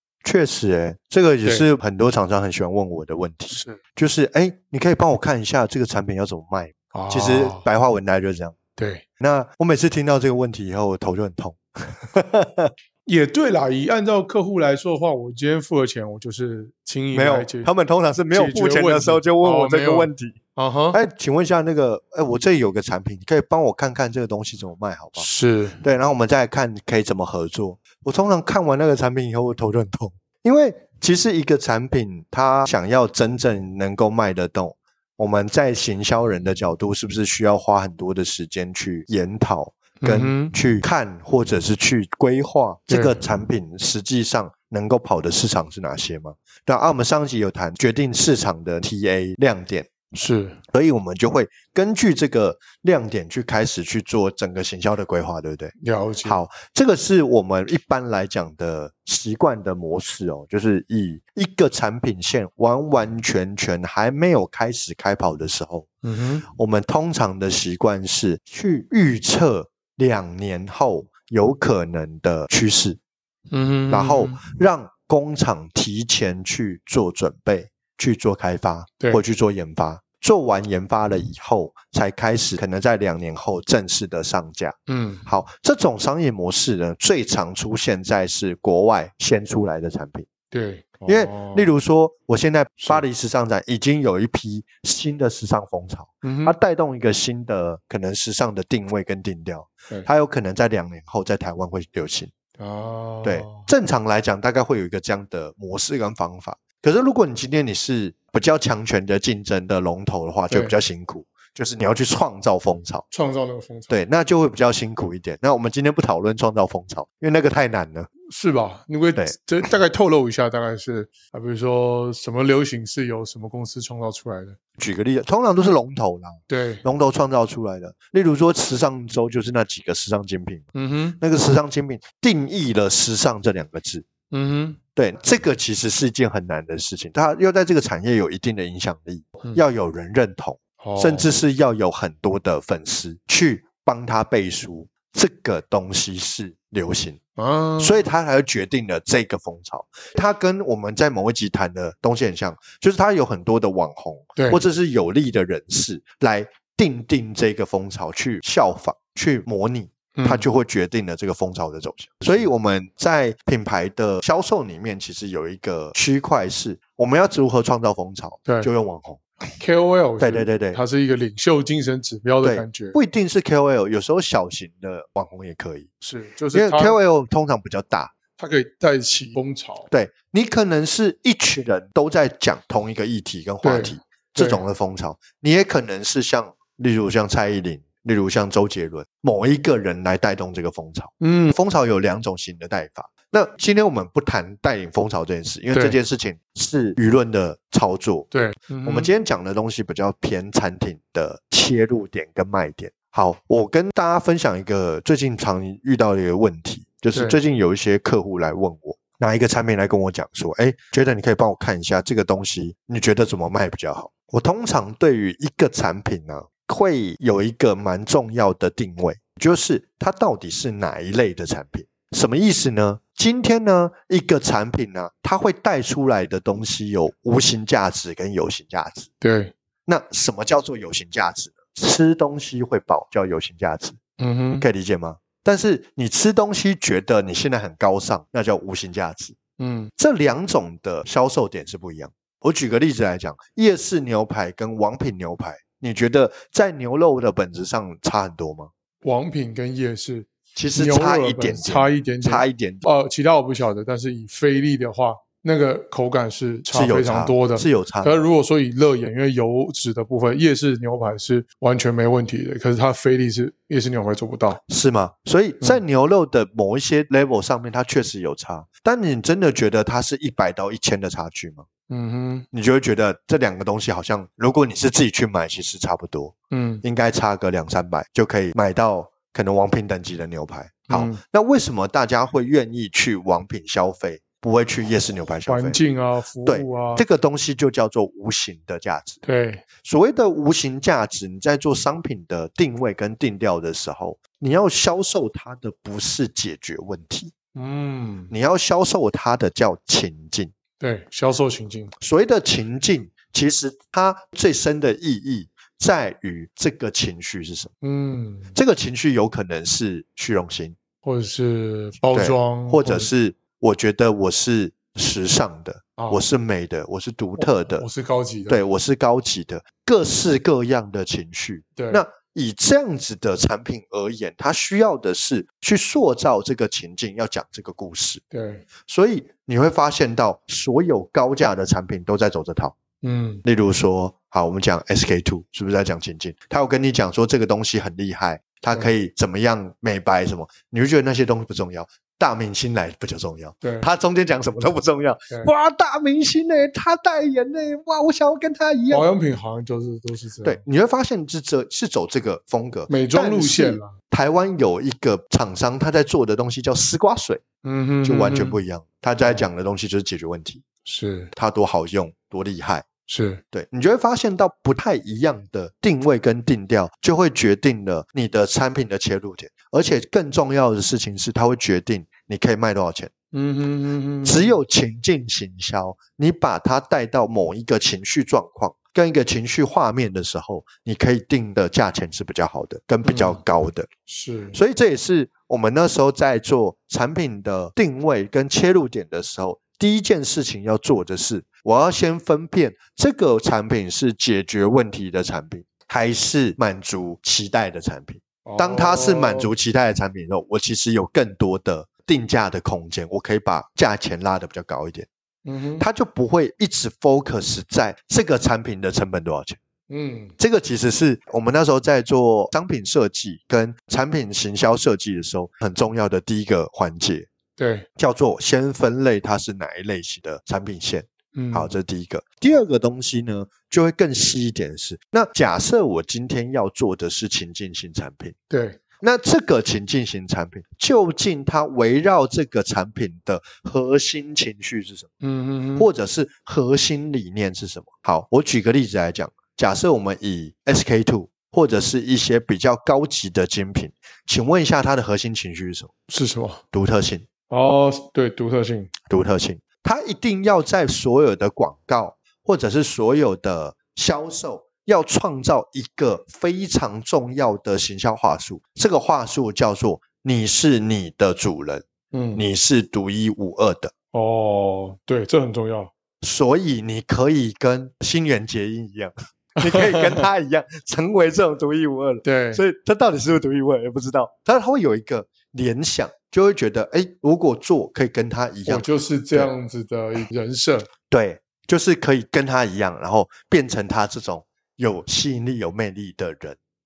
确实，诶，这个也对是很多厂商很喜欢问我的问题，是就是哎，你可以帮我看一下这个产品要怎么卖？啊，其实白话文来就是这样。对那我每次听到这个问题以后，我头就很痛。也对啦。以按照客户来说的话，我今天付了钱，我就是轻易没有来解，他们通常是没有解决付钱问的题时候就问哦我这没个有问题。啊哈，哎，请问一下那个，哎，我这里有个产品，你可以帮我看看这个东西怎么卖，好不好？是对，然后我们再看可以怎么合作。我通常看完那个产品以后，我头就很痛，因为其实一个产品它想要真正能够卖得动，我们在行销人的角度，是不是需要花很多的时间去研讨、嗯哼跟去看，或者是去规划对这个产品实际上能够跑的市场是哪些吗？那啊，我们上一集有谈决定市场的 TA 亮点。是所以我们就会根据这个亮点去开始去做整个行销的规划，对不对？了解。好，这个是我们一般来讲的习惯的模式哦，就是以一个产品线完完全全还没有开始开跑的时候，嗯哼，我们通常的习惯是去预测两年后有可能的趋势，嗯哼，然后让工厂提前去做准备、去做开发对或去做研发。做完研发了以后，才开始可能在两年后正式的上架。嗯好，这种商业模式呢，最常出现在是国外先出来的产品，对，因为哦例，如说，我现在是巴黎时尚展已经有一批新的时尚风潮，嗯它哼，带动一个新的可能时尚的定位跟定调对，它有可能在两年后在台湾会流行。哦，对，正常来讲大概会有一个这样的模式跟方法。可是如果你今天你是比较强权的竞争的龙头的话，就对比较辛苦，就是你要去创造风潮。创造那个风潮，，对，那就会比较辛苦一点。那我们今天不讨论创造风潮，因为那个太难了。是吧？你会对这大概透露一下，大概是啊，比如说什么流行是由什么公司创造出来的？举个例子，通常都是龙头啦，对，龙头创造出来的。例如说，时尚周就是那几个时尚精品，嗯哼，那个时尚精品定义了“时尚”这两个字。嗯对，这个其实是一件很难的事情，它要在这个产业有一定的影响力，嗯要有人认同，哼，甚哦至是要有很多的粉丝去帮他背书，这个东西是流行。啊，所以以它才决定了这个风潮。它跟我们在某一集谈的东西很像，就是它有很多的网红对，或者是有利的人士来定定这个风潮，去效仿、去模拟，嗯它就会决定了这个风潮的走向。所以我们在品牌的销售里面，其实有一个区块是我们要如何创造风潮，对就用网红， KOL，对对对对它是一个领袖精神指标的对感觉，不一定是 KOL，有时候小型的网红也可以，是，就因是为它 KOL 通常比较大。它可以带起风潮，对你可能是一群人都在讲同一个议题跟话对题，这对种的风潮，你也可能是像，例如像蔡依林，例如像周杰伦，某一个人来带动这个风潮。嗯，风潮有两种型的带法。那今天我们不谈带领风潮这件事，因为对嗯这件事情是舆论的操作。对，我我们今天讲的东西比较偏产品的切入点跟卖点。好，我跟大家分享一个最近常遇到的一个问题，就是对最近有一些客户来问我拿一个产品来跟我讲说，哎，觉得你可以帮我看一下这个东西，你觉得怎么卖比较好？我通常对于一个产品呢、会有一个蛮重要的定位，就是它到底是哪一类的产品。什么意思呢？今天呢，一个产品呢、它会带出来的东西有无形价值跟有形价值。对，那什么叫做有形价值呢？吃东西会饱叫有形价值，嗯哼，可以理解吗？但是你吃东西觉得你现在很高尚，那叫无形价值。嗯，这两种的销售点是不一样。我举个例子来讲，夜市牛排跟王品牛排，你觉得在牛肉的本质上差很多吗？王品跟夜市其实牛差肉一的点点，差一点点，哦差一点点。呃，其他我不晓得，但是以菲力的话，那个口感是差是有非差常多的。是有差可的。是如果说以热眼，因为油脂的部分，夜市牛排是完全没问题的，可是它菲力是夜市牛排做不到。是吗？所以嗯在牛肉的某一些 level 上面，它确实有差，但你真的觉得它是一百到一千的差距吗？嗯哼，你就会觉得这两个东西好像，如果你是自己去买，其实差不多，嗯，应该差个两三百就可以买到可能王品等级的牛排。好，嗯那为什么大家会愿意去王品消费，不会去夜市牛排消费环？境啊，服对务啊，这个东西就叫做无形的价值。对，所谓的无形价值，你在做商品的定位跟定调的时候，你要销售它的不是解决问题，嗯，你要销售它的叫情境。对，销售情境，所谓的情境，其实它最深的意义在于这个情绪是什么。嗯，这个情绪有可能是虚荣心，或者是包对装，或者是我觉得我是时尚的，啊我是美的，我是独特的哦我，是高级的，对我是高级的，各式各样的情绪。对，那以这样子的产品而言，它需要的是去塑造这个情境，要讲这个故事。对，所以你会发现到，所有高价的产品都在走这套。嗯例如说，好，我们讲 SK two 是不是在讲情境？他有跟你讲说这个东西很厉害，它可以怎么样美白什么，你会觉得那些东西不重要。大明星来比较重要， 对，他中间讲什么都不重 要对。哇，大明星呢、他代言呢、欸哇，我想要跟他一样保。养品好像就是都是这样，对，，你会发现是这是走这个风格美妆路线但是啦台湾有一个厂商，他在做的东西叫丝瓜水，嗯哼，就完全不一一样。他在讲的东西就是解决问题，是它多好用，多厉害。是，对，你就会发现到不太一样的定位跟定调，就会决定了你的产品的切入点。而且更重要的事情是，它会决定你可以卖多少钱。嗯哼嗯哼，只有情境行销，你把它带到某一个情绪状况跟一个情绪画面的时候，你可以定的价钱是比较好的，跟比较嗯高的。是，所以这也是我们那时候在做产品的定位跟切入点的时候，第一件事情要做的是，我要先分辨这个产品是解决问题的产品，还是满足期待的产品。当它是满足哦，期待的产品的时候，我其实有更多的定价的空间，我可以把价钱拉得比较高一点，嗯哼，它就不会一直 focus 在这个产品的成本多少钱。嗯这个其实是我们那时候在做商品设计跟产品行销设计的时候很重要的第一个环节，对，叫做先分类它是哪一类型的产品线。嗯好，这是第一个。第二个东西呢，就会更细一点是，那假设我今天要做的是情境型产品。对，那这个情境型产品，究竟它围绕这个产品的核心情绪是什么，嗯嗯或者是核心理念是什么？好，我举个例子来讲，假设我们以 SK two 或者是一些比较高级的精品，请问一下它的核心情绪是什么？是什么？独特性，哦，对，独特性，独特性，它一定要在所有的广告或者是所有的销售。要创造一个非常重要的行销话术，这个话术叫做“你是你的主人”。嗯，你是独一无二的，哦，对，这很重要，所以你可以跟新垣结衣一样， 你可以跟他一样 成为这种独一无二的。对，所以他到底是不是独一无二也不知道，但是他会有一个联想，就会觉得，哎，如果做可以跟他一我样，就是这样子的一人设，对，就是可以跟他一样，然后变成他这种有吸引力、有魅力的人。